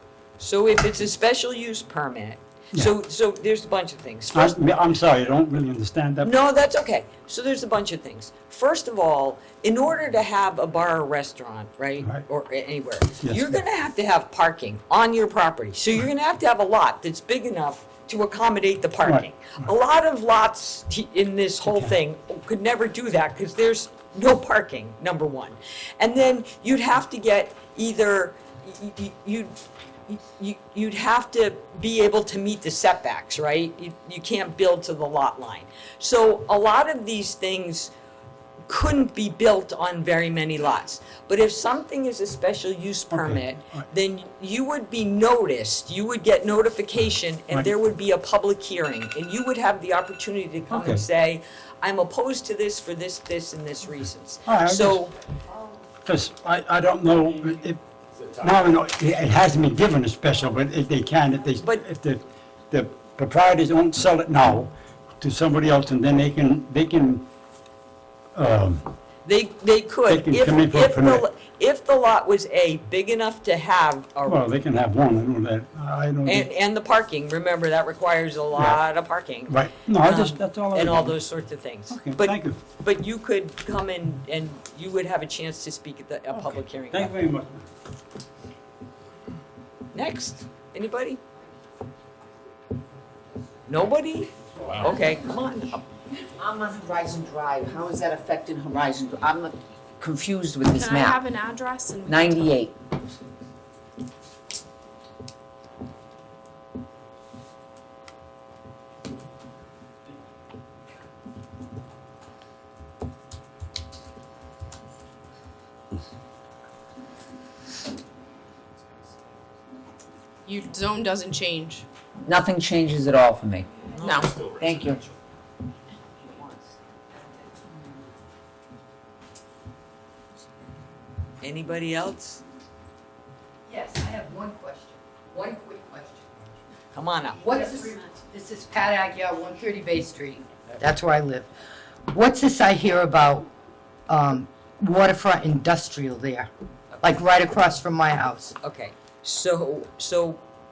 So if it's a special use permit, so, so there's a bunch of things. I, First, I'm sorry, I don't really understand that. no, that's okay. So there's a bunch of things. First of all, in order to have a bar or restaurant, right, Right. or a- anywhere, Yes. you're gonna have to have parking on your property. So you're gonna have to have a lot that's big enough to accommodate the parking. A lot of lots t- in this whole thing could never do that because there's no parking, number one. And then you'd have to get either, y- y- you'd, you- you'd have to be able to meet the setbacks, right? You, you can't build to the lot line. So a lot of these things couldn't be built on very many lots. But if something is a special use permit, alright. then you would be noticed, you would get notification, Right. and there would be a public hearing. And you would have the opportunity to come Okay. and say, I'm opposed to this for this, this, and this reasons. Alright, I So, Because I, I don't know, if, now, you know, it it hasn't been given a special, but if they can, if they, But- if the, the proprietors don't sell it now to somebody else, and then they can, they can, They, they could, They can if, come in for a if the, permit. lo- if the lot was A, big enough to have well, a, they can have one, I know that, I don't. and, and the parking, remember, that requires a lot of parking. Right, no, I just, um, that's all I. And all was- those sorts of things. Okay, But- thank you. But you could come in and you would have a chance to speak at the, a public hearing. Thank you very much. Next, anybody? Nobody? Okay, come on up. I'm on Horizon Drive, how is that affecting Horizon? Dri- I'm confused with this map. an address and? 98. Your zone doesn't change. Nothing changes at all for me. No. Thank you. Anybody else? Yes, I have one question, one quick question. Come on up. What's this, this is Pat Agia, one thirty Bay Street. That's where I live. What's this I hear about, um, waterfront industrial there? Like right across from my house? Okay, so, so,